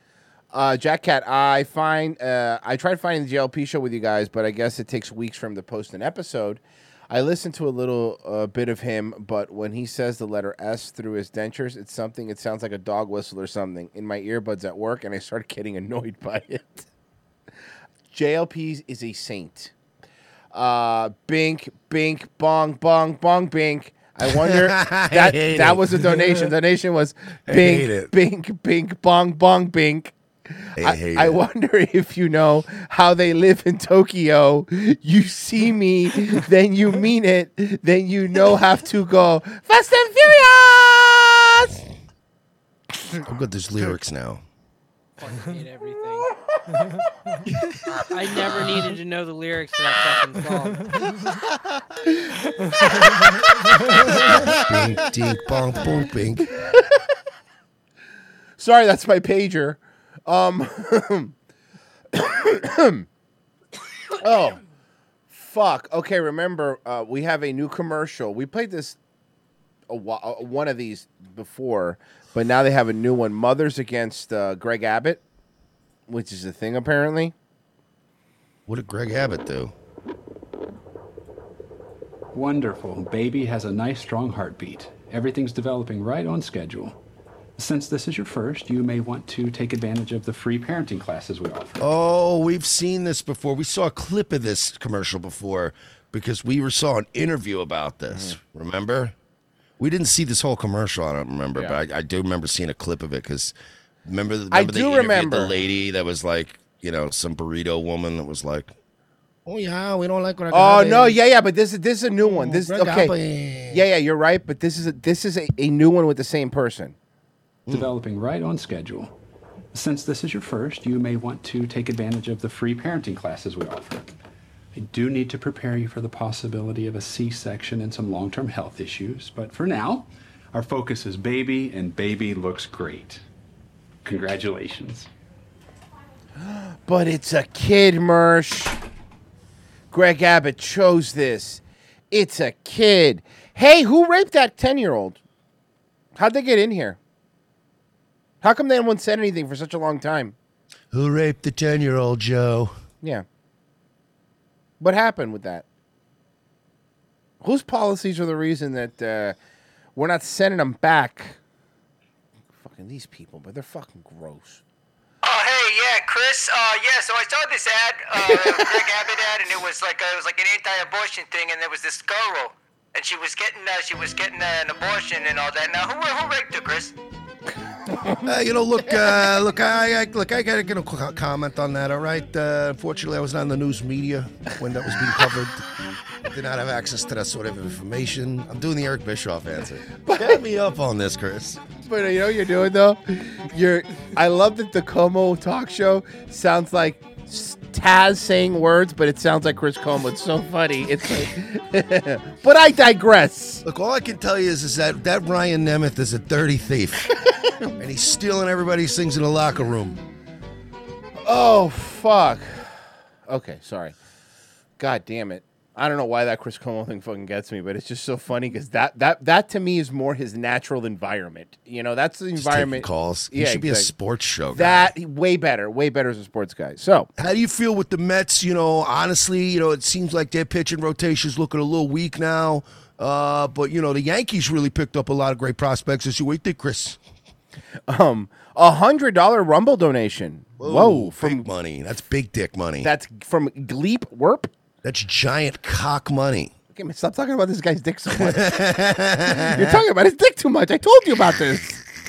Uh, Jack Cat, I find uh, I tried finding the JLP show with you guys, but I guess it takes weeks for him to post an episode. I listened to a little uh, bit of him, but when he says the letter S through his dentures, it's something. It sounds like a dog whistle or something in my earbuds at work, and I started getting annoyed by it. JLP is a saint. Uh, bink, bink, bong, bong, bong, bink. I wonder that that it. was a donation. Donation was bink, bink, bink, bong, bong, bink. I I, hate I wonder if you know how they live in Tokyo. You see me, then you mean it, then you know have to go Fast and Furious. I've got these lyrics now. Fucking hate everything. I never needed to know the lyrics to that fucking song. Bink, dink, bong, boom, bink. Sorry, that's my pager. Um. oh, fuck. Okay, remember uh, we have a new commercial. We played this a, whi- uh, one of these before, but now they have a new one. Mothers against uh, Greg Abbott, which is a thing apparently. What did Greg Abbott do? Wonderful. Baby has a nice, strong heartbeat. Everything's developing right on schedule. Since this is your first, you may want to take advantage of the free parenting classes we offer. Oh, we've seen this before. We saw a clip of this commercial before because we were saw an interview about this. Mm-hmm. Remember? We didn't see this whole commercial. I don't remember, Yeah. but I, I do remember seeing a clip of it because remember, remember I do remember. the lady that was like, you know, some burrito woman that was like, "Oh yeah, we don't like Greg Oh no, yeah, yeah, but this is this is a new one. This Greg okay. Yeah, yeah, you're right, but this is a, this is a, a new one with the same person. Hmm. Developing right on schedule. Since this is your first, you may want to take advantage of the free parenting classes we offer. I do need to prepare you for the possibility of a C section and some long term health issues, but for now, our focus is baby, and baby looks great. Congratulations. But it's a kid, Mersh. Greg Abbott chose this. It's a kid. Hey, who raped that 10 year old? How'd they get in here? How come they won't said anything for such a long time? Who raped the ten-year-old Joe? Yeah. What happened with that? Whose policies are the reason that uh, we're not sending them back? Fucking these people, but they're fucking gross. Oh hey, yeah, Chris. Uh, yeah. So I saw this ad, uh, Greg Abbott ad, and it was like uh, it was like an anti-abortion thing, and there was this girl, and she was getting uh, she was getting uh, an abortion and all that. Now who who raped her, Chris? Uh, you know, look, uh, look, I, I look, I gotta get a co- comment on that. All right. Uh, unfortunately, I was not in the news media when that was being covered. I did not have access to that sort of information. I'm doing the Eric Bischoff answer. Get me up on this, Chris. But you know what you're doing though? You're. I love that the Cuomo talk show sounds like Taz saying words, but it sounds like Chris Cuomo. It's so funny. It's like, but I digress. Look, all I can tell you is, is that that Ryan Nemeth is a dirty thief, and he's stealing everybody's things in the locker room. Oh fuck. Okay, sorry. God damn it. I don't know why that Chris Cuomo thing fucking gets me, but it's just so funny because that that that to me is more his natural environment. You know, that's the taking environment. calls. He should be a sports show guy. That way better, way better as a sports guy. So, How do you feel with the Mets? You know, honestly, you know, it seems like their pitching rotation's looking a little weak now. Uh, but you know, the Yankees really picked up a lot of great prospects this year. What do you think, Chris? um, a hundred dollar Rumble donation. Whoa, from big money. That's big dick money. That's from Gleep Werp. That's giant cock money. Okay, man, stop talking about this guy's dick so much. You're talking about his dick too much. I told you about this.